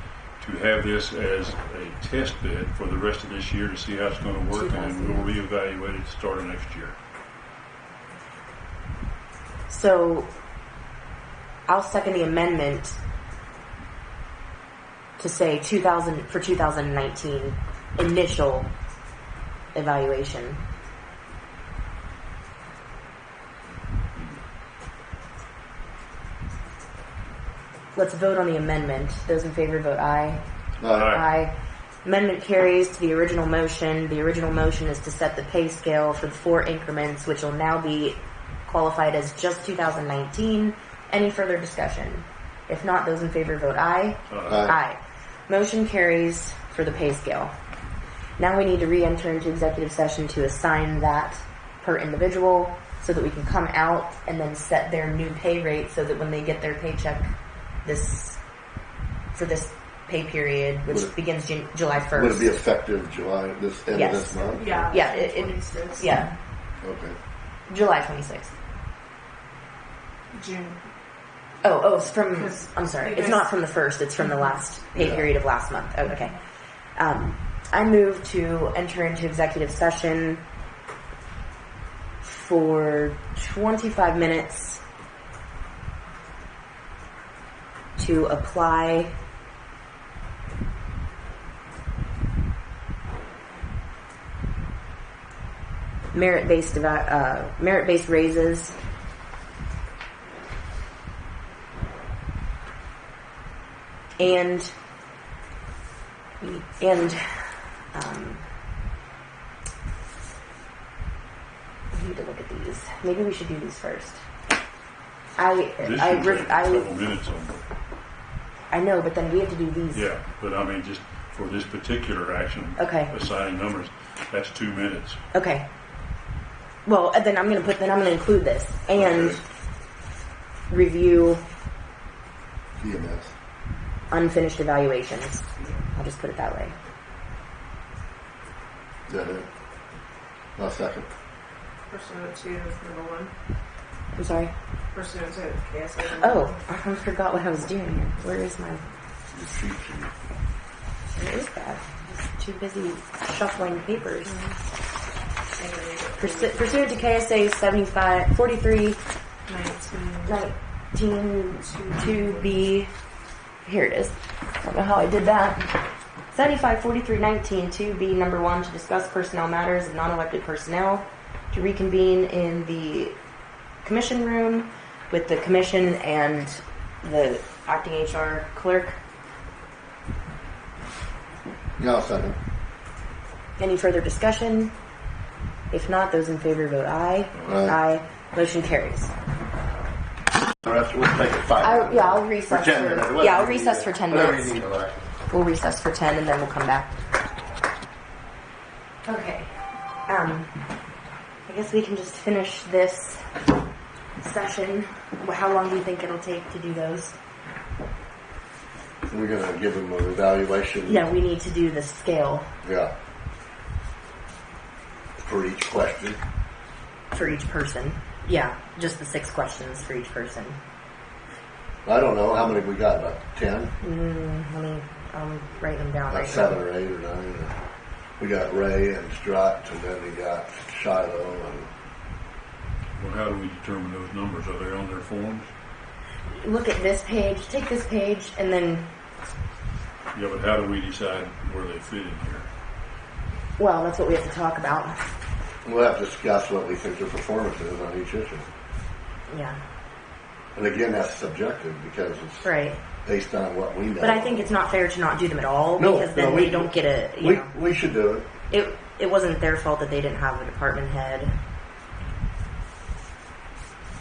to have this as a test bed for the rest of this year to see how it's gonna work, and then we'll reevaluate it starting next year. So I'll second the amendment to say 2000 for 2019 initial evaluation. Let's vote on the amendment. Those in favor vote aye. Uh, Aye. Amendment carries to the original motion. The original motion is to set the pay scale for the four increments, which will now be qualified as just 2019. Any further discussion? If not, those in favor vote aye. Uh, Aye. Motion carries for the pay scale. Now we need to re-enter into executive session to assign that per individual so that we can come out and then set their new pay rate so that when they get their paycheck this, for this pay period, which Would it- begins Jan- July Would it be 1st. effective July, this, end of Yes. this month? Yeah. Yeah, it- it- 26, Yeah, Okay. July 26th. June. Oh, oh, it's from. 'Cause I'm sorry. you It's guys- not from the first. It's from the last pay Yeah. period of last month. Oh, okay. Um, I move to enter into executive session for 25 minutes to apply merit-based eva- uh, merit-based raises and and um, I need to look at these. Maybe we should do these first. I This I should re- take several I minutes on, I know, but then we have to do these. yeah, but I mean, just for this particular action. Okay. Assigning numbers, that's two minutes. Okay. Well, and then I'm gonna put. Then I'm gonna include this and Okay. review EMS. unfinished evaluations. I'll just put it that way. Is that it? I'll second. Pursuant to number one. I'm sorry. Pursuant to KSA. number Oh, one. I forgot what I was doing here. Where is my? The cheat sheet. Where is that? I'm too busy shuffling papers. And then you get Pursu- Pursuant to KSA 75, 43, 19. 19, 2B. Here it is. I don't know how I did that. 75, 43, 19, 2B, number one, to discuss personnel matters of non-elected personnel, to reconvene in the commission room with the commission and the acting HR clerk. Yeah, I'll second. Any further discussion? If not, those in favor vote aye. Aye. Aye. Motion carries. The rest, we'll take it five. I- minutes. yeah, I'll recess Or ten for- minutes, yeah, whatever I'll you recess need. for 10 Whatever minutes. you need, Alexa. We'll recess for 10 and then we'll come back. Okay. Um, I guess we can just finish this session. Wh- How long do you think it'll take to do those? We're gonna give them an evaluation. No, we need to do the scale Yeah. For each question. for each person. Yeah, just the six questions for each person. I don't know, how many we got, about ten? Let me um, write them down About right seven now. or eight or nine. or- We got Ray and Strut, and then we got Shiloh and Well, how do we determine those numbers? Are they on their forms? Look at this page, take this page, and then, Yeah, but how do we decide where they fit in here? well, that's what we have to talk about. We'll have to discuss what we think their performance is on each issue. Yeah, And again, that's subjective because it's right. based on what we know. But I think it's not fair to not do them at all No, because then no, we, we- don't get a. You We, know, we should do it. it it wasn't their fault that they didn't have a department head.